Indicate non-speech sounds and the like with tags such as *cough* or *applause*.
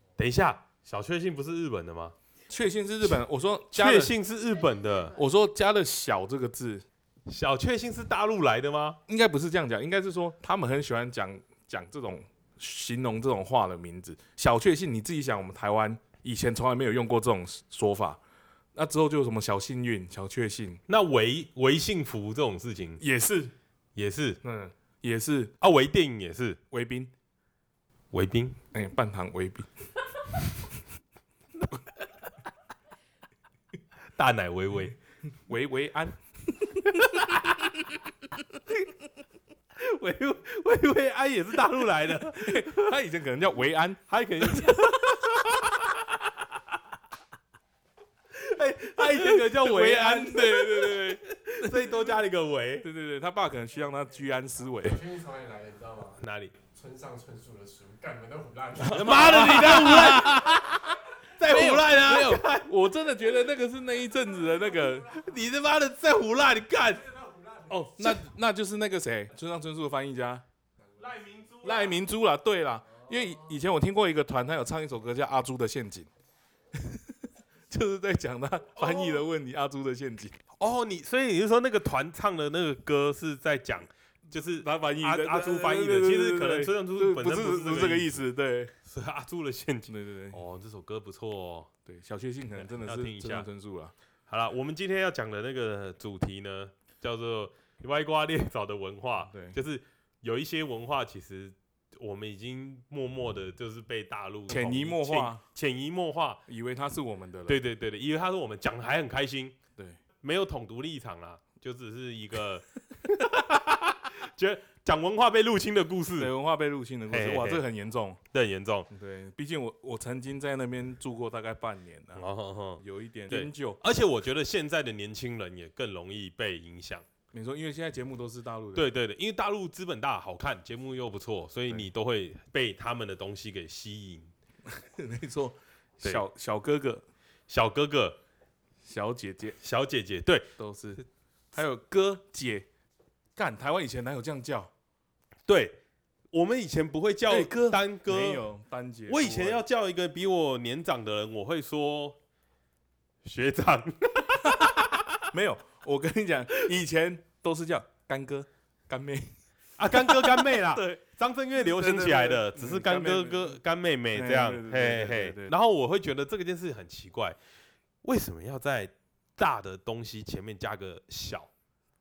等一下，小确幸不是日本的吗？确幸是日本，我说加了确，幸是日本的，我说加了“小”这个字，小确幸是大陆来的吗？应该不是这样讲，应该是说他们很喜欢讲讲这种形容这种话的名字。小确幸，你自己想，我们台湾以前从来没有用过这种说法，那之后就有什么小幸运、小确幸，那唯唯幸福这种事情也是，也是嗯，也是啊，唯电影也是维宾，唯兵，哎、半糖维宾，大奶唯唯，维维安， *laughs* 唯唯唯安也是大陆来 *laughs* 的，他以前可能叫维安，他以前，哎，他以前可能叫维 *laughs* 安，对对对对所以多加了一个维，对对对，他爸可能需要他居安思危。小确幸从哪里来的，你知道吗？哪里？村上春树的书，干你们都胡乱。妈的，你在胡乱， *laughs* 在胡乱啊！没有， *laughs* 我真的觉得那个是那一阵子的那个你他妈的在胡乱，你干！哦，那那就是那个谁，村上春树的翻译家赖明啊珠，赖明珠啦。对啦，因为以以前我听过一个团，他有唱一首歌叫《阿朱的陷阱》， *laughs* 就是在讲他翻译的问题，阿朱的陷阱》。哦，你所以你是说那个团唱的那个歌是在讲，就是他翻译阿的阿朱翻译的对对对其实对对可能对村上春对树本不身不是是不是这这个个意意思，对是阿朱的陷阱。对对对哦，这首歌不错哦。对，小确幸可能真的要是听一村下上春树啦。好了，我们今天要讲的那个主题呢，叫做歪瓜裂枣的文化。对就是有一些文化其实我们已经默默的，就是被大陆潜移默化，潜潜移默化。以为他是我们的了。对对对对，因为他说我们讲的还很开心，对，没有统独立场啦，就只是一个 *laughs* 觉得讲文化被入侵的对，故事，文化被入侵的故嘿事，嘿哇，嘿这个很严重。这很严重。对，毕竟我我曾经在那边住过大概半年啊，哦吼吼有一点对很久。而且我觉得现在的年轻人也更容易被影响。你说，因为现在节目都是大陆的，对对对，因为大陆资本大，好看，节目又不错，所以对你都会被他们的东西给吸引。 *laughs* 对，没错，对小小哥哥、小哥哥、小姐姐小姐姐，对都是，还有哥姐，干，台湾以前哪有这样叫？对，我们以前不会叫哎哥单哥，没有单姐。我以前要叫一个比我年长的人，我会说学长。不会没有，我跟你讲， *laughs* 以前都是叫干哥、干妹，啊，干哥干妹啦，对，张震岳流行起来的，对对对只是干哥嗯哥干妹妹这样对，对对对嘿嘿对对嘿对。然后我会觉得这个件事很奇怪，为什么要在大的东西前面加个小？